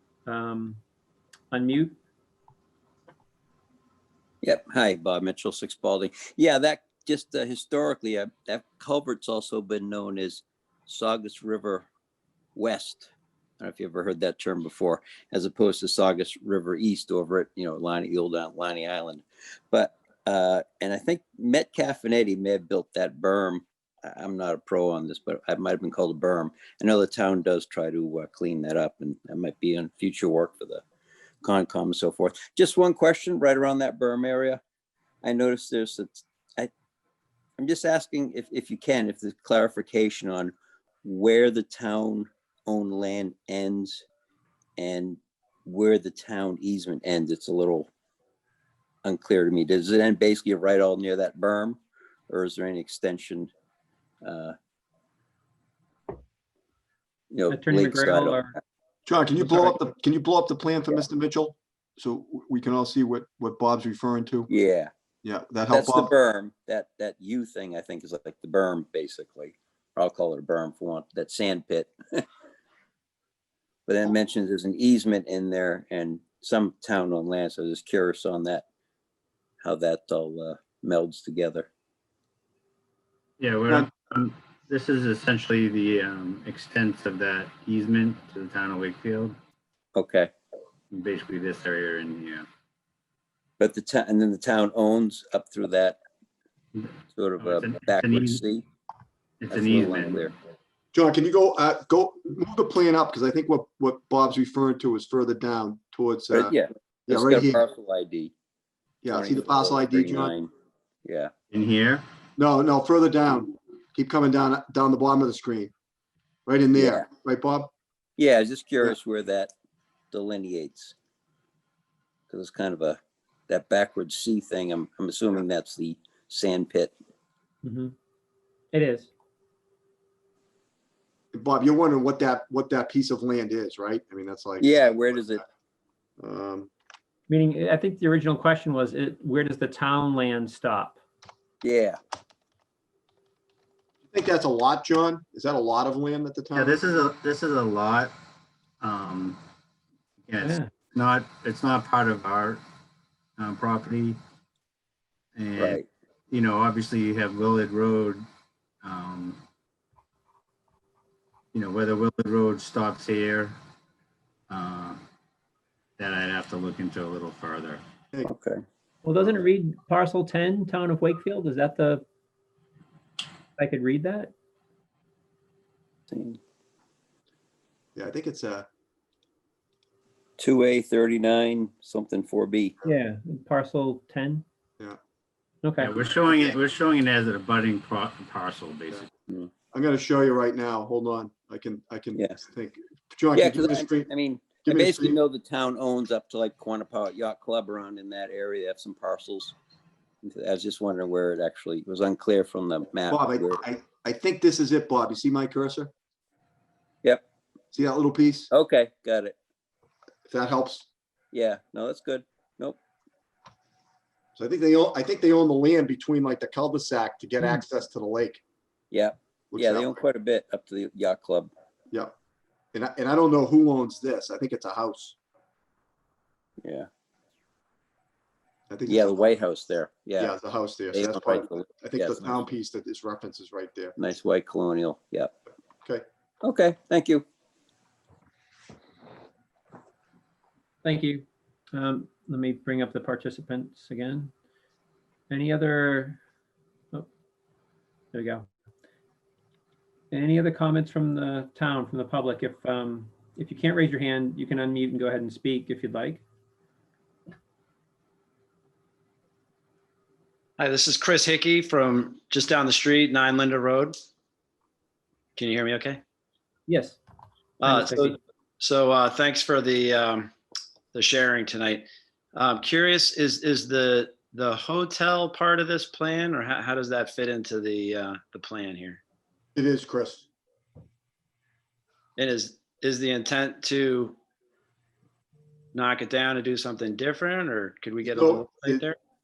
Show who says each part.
Speaker 1: um, unmute.
Speaker 2: Yep. Hi, Bob Mitchell, Six Balding. Yeah, that just uh, historically, uh, that culvert's also been known as Saugus River West. I don't know if you ever heard that term before, as opposed to Saugus River East over at, you know, Lonnie, the old uh, Lonnie Island. But, uh, and I think Metcalf and Eddie may have built that berm. I- I'm not a pro on this, but it might have been called a berm. I know the town does try to uh, clean that up and that might be in future work for the Concom and so forth. Just one question right around that berm area. I noticed there's, a- I, I'm just asking if, if you can, if there's clarification on where the town-owned land ends and where the town easement ends. It's a little unclear to me. Does it end basically right all near that berm? Or is there any extension? uh, You know,
Speaker 1: Attorney
Speaker 2: lakeside
Speaker 1: McGrail
Speaker 2: or-
Speaker 1: or
Speaker 3: John, can you
Speaker 1: I'm
Speaker 3: blow
Speaker 1: sorry.
Speaker 3: up the, can you blow up the plan for Mr. Mitchell? So w- we can all see what, what Bob's referring to?
Speaker 2: Yeah.
Speaker 3: Yeah, that help
Speaker 2: That's the
Speaker 3: Bob?
Speaker 2: berm, that, that U thing, I think is like the berm, basically. I'll call it a berm for want, that sand pit. But then it mentions there's an easement in there and some town on land, so I was just curious on that. How that all uh, melds together.
Speaker 4: Yeah, we're,
Speaker 3: Now-
Speaker 4: um, this is essentially the um, extent of that easement to the town of Wakefield,
Speaker 2: Okay,
Speaker 4: basically this area in here.
Speaker 2: but the town, and then the town owns up through that sort of
Speaker 4: Oh, it's an-
Speaker 2: a
Speaker 4: it's an
Speaker 2: backwards
Speaker 4: eas-
Speaker 2: sea.
Speaker 4: It's
Speaker 2: That's
Speaker 4: an
Speaker 2: a little
Speaker 4: easement.
Speaker 2: unclear.
Speaker 3: John, can you go, uh, go, move the plan up, because I think what, what Bob's referring to is further down towards, uh,
Speaker 2: But yeah,
Speaker 3: yeah,
Speaker 2: it's
Speaker 3: right
Speaker 2: got a
Speaker 3: here.
Speaker 2: parcel ID.
Speaker 3: Yeah, see the parcel ID, John?
Speaker 2: 2439. Yeah,
Speaker 4: In here,
Speaker 3: No, no, further down. Keep coming down, down the bottom of the screen. Right in there, right, Bob?
Speaker 2: Yeah, I was just curious where that delineates. Because it's kind of a, that backward C thing, I'm, I'm assuming that's the sand pit.
Speaker 1: Mhm. It is.
Speaker 3: Bob, you're wondering what that, what that piece of land is, right? I mean, that's like,
Speaker 2: Yeah, where does it,
Speaker 3: um,
Speaker 1: Meaning, I think the original question was, it, where does the town land stop?
Speaker 2: yeah,
Speaker 3: I think that's a lot, John? Is that a lot of land at the time?
Speaker 4: yeah, this is a, this is a lot. Um, yeah, it's
Speaker 1: Yeah.
Speaker 4: not, it's not part of our uh, property. And, Mm-hmm.
Speaker 2: right,
Speaker 4: you know, obviously you have Willard Road. um, You know, whether Willard Road stops here, uh, that I'd have to look into a little further.
Speaker 2: okay.
Speaker 1: Well, doesn't it read parcel 10, town of Wakefield? Is that the? I could read that?
Speaker 3: Yeah, I think it's a,
Speaker 2: Two A thirty-nine, something four B.
Speaker 1: Yeah. Parcel 10?
Speaker 3: Yeah.
Speaker 1: Okay.
Speaker 4: Yeah, we're showing it, we're showing it as an abutting pro- parcel, basically.
Speaker 3: I'm gonna show you right now. Hold on. I can, I can
Speaker 2: Yeah.
Speaker 3: think. John,
Speaker 2: Yeah,
Speaker 3: can you Oh, give me the
Speaker 2: because I,
Speaker 3: screen?
Speaker 2: I mean, I
Speaker 3: Give me the
Speaker 2: basically
Speaker 3: screen.
Speaker 2: know the town owns up to like Quanapah Yacht Club around in that area, they have some parcels. I was just wondering where it actually, it was unclear from the map.
Speaker 3: Bob,
Speaker 2: where-
Speaker 3: I, I, I think this is it, Bob. You see my cursor?
Speaker 2: Yep. Oh.
Speaker 3: See that little piece?
Speaker 2: Okay, got it,
Speaker 3: If that helps.
Speaker 2: yeah, no, that's good.
Speaker 3: So I think they, own. I think they own the land between like the cul-de-sac to get
Speaker 1: Hmm.
Speaker 3: access to the lake.
Speaker 2: Yeah,
Speaker 3: looks
Speaker 2: yeah,
Speaker 3: that
Speaker 2: they own
Speaker 3: way.
Speaker 2: quite a bit up to the yacht club.
Speaker 3: And I, and I don't know who owns this. I think it's a house.
Speaker 2: Yeah,
Speaker 3: I think.
Speaker 2: yeah,
Speaker 3: it's a-
Speaker 2: the White House there.
Speaker 3: Yeah,
Speaker 2: Yeah.
Speaker 3: it's a house there. So
Speaker 2: They
Speaker 3: that's
Speaker 2: own
Speaker 3: part
Speaker 2: White-
Speaker 3: of, I think
Speaker 2: yeah,
Speaker 3: the
Speaker 2: it's
Speaker 3: town piece that this reference is right there.
Speaker 2: Nice white colonial. Yeah.
Speaker 3: Okay.
Speaker 2: Okay, thank you.
Speaker 1: Thank you. Um, Let me bring up the participants again. Any other? oh, There we go. Any other comments from the town, from the public? If, um, if you can't raise your hand, you can unmute and go ahead and speak if you'd like.
Speaker 5: Hi, this is Chris Hickey from just down the street, Nine Linda Road. Can you hear me okay?
Speaker 1: Yes.
Speaker 5: Uh,
Speaker 1: Thanks,
Speaker 5: so,
Speaker 1: Hickey.
Speaker 5: so, uh, thanks for the, um, the sharing tonight. I'm curious, is, is the, the hotel part of this plan or how, how does that fit into the, uh, the plan here?
Speaker 3: It is, Chris.
Speaker 5: And is, is the intent to knock it down and do something different or could we get a
Speaker 3: No,
Speaker 5: little
Speaker 3: it-
Speaker 5: bit there?